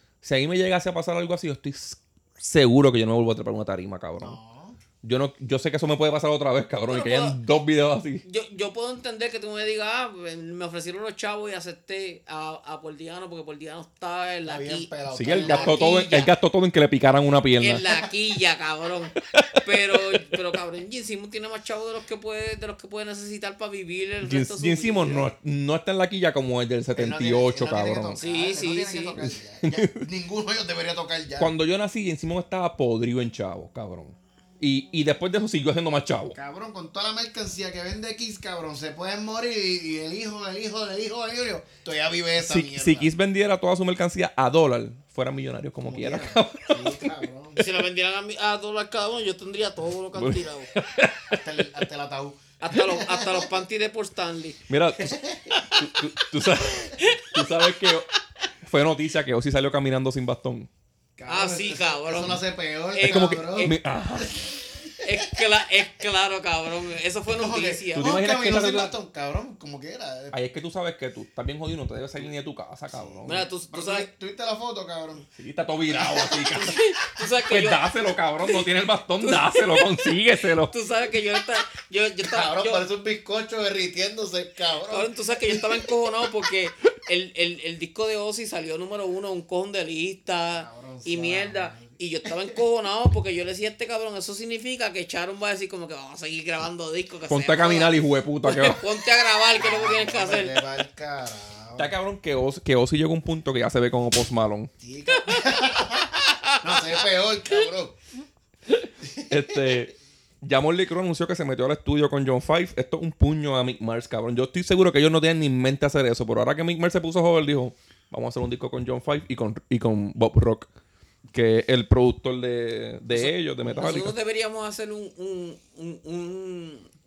Si a mí me llegase a pasar algo así, yo estoy s- seguro que yo no me vuelvo a trepar en una tarima, cabrón. No. Yo no, yo sé que eso me puede pasar otra vez, cabrón, y Pero que hayan puedo- dos videos así. Yo, yo puedo entender que tú me digas, ah, me ofrecieron los chavos y acepté a, a Pordiano porque Pordiano estaba en la, Está bien qui- pelado. Sí, está él bien gastó, todo en, taquilla. él gastó todo en que le picaran una pierna. en la quilla, cabrón. Pero, pero cabrón, Gene Simmons tiene más chavos de los que puede, de los que puede necesitar para vivir el Gene resto de su Gene Simmons vida. no, no está en la quilla como el del Él no tiene- él 78, no tiene que cabrón. tocar, Sí, él no sí, tiene que sí. tocar ya, ya. Ninguno de ellos debería tocar ya. Cuando yo nací, Gene Simmons estaba podrido en chavo, cabrón. Y, y después de eso siguió haciendo más chavo. Cabrón, con toda la mercancía que vende X, cabrón, se pueden morir y, y el hijo, el hijo, el hijo, el hijo, todavía vive esa Si, mierda. si Kiss vendiera toda su mercancía a dólar, fueran millonarios como, quiera. cabrón. Sí, cabrón. Si la vendieran a, mí, a dólar cada uno, yo tendría todo lo que han tirado. Hasta el, hasta el ataúd. Hasta los, hasta los panties de por Stanley. Mira, tú, tú- tú- tú sabes, tú sabes que fue noticia que Ozzy salió caminando sin bastón. Ah, sí, eso- cabrón. Eso no hace peor, Es Es como que... cabrón. mi- ajá. Es, cla- es claro, cabrón. Eso fue Como que, noticia. ¿Tú te imaginas oh, que caminó esa sin duda- bastón, cabrón, como quiera. Ahí es que tú sabes que tú estás bien jodido, no te debes salir ni de tu casa, cabrón. Mira, tú, tú Pero sabes, tú viste la foto, cabrón. Sí, está todo virado así, cabrón. tú sabes que Pues yo... dáselo, cabrón. No tiene el bastón, dáselo, consígueselo. Tú sabes que yo estaba... Yo, yo estaba- Cabrón, yo- parece un bizcocho derritiéndose, Cabrón, cabrón. tú sabes que yo estaba encojonado porque el, el- el disco de Ozzy salió número uno, un cojón de lista Cabrón, y suave. mierda. Y yo estaba encojonado porque yo le decía a este cabrón, eso significa que Sharon va a decir como que vamos a seguir grabando discos. que Ponte se a caminar, joda". hijo de puta. Que va. Ponte a grabar, que es lo que tienes que Hombre, hacer. va al carajo. Está cabrón que Ozzy, que Ozzy llega a un punto que ya se ve como Post Malone. Sí, cabrón. No sé, peor, cabrón. Este, ya Morley Crow anunció que se metió al estudio con John Five. Esto es un puño a Mick Mars, cabrón. Yo estoy seguro que ellos no tenían ni en mente hacer eso, pero ahora que Mick Mars se puso joven, dijo, Vamos a hacer un disco con John Five y con, y con Bob Rock, que es el productor de, de ellos, de Metallica. Nosotros deberíamos hacer un, un, un- un-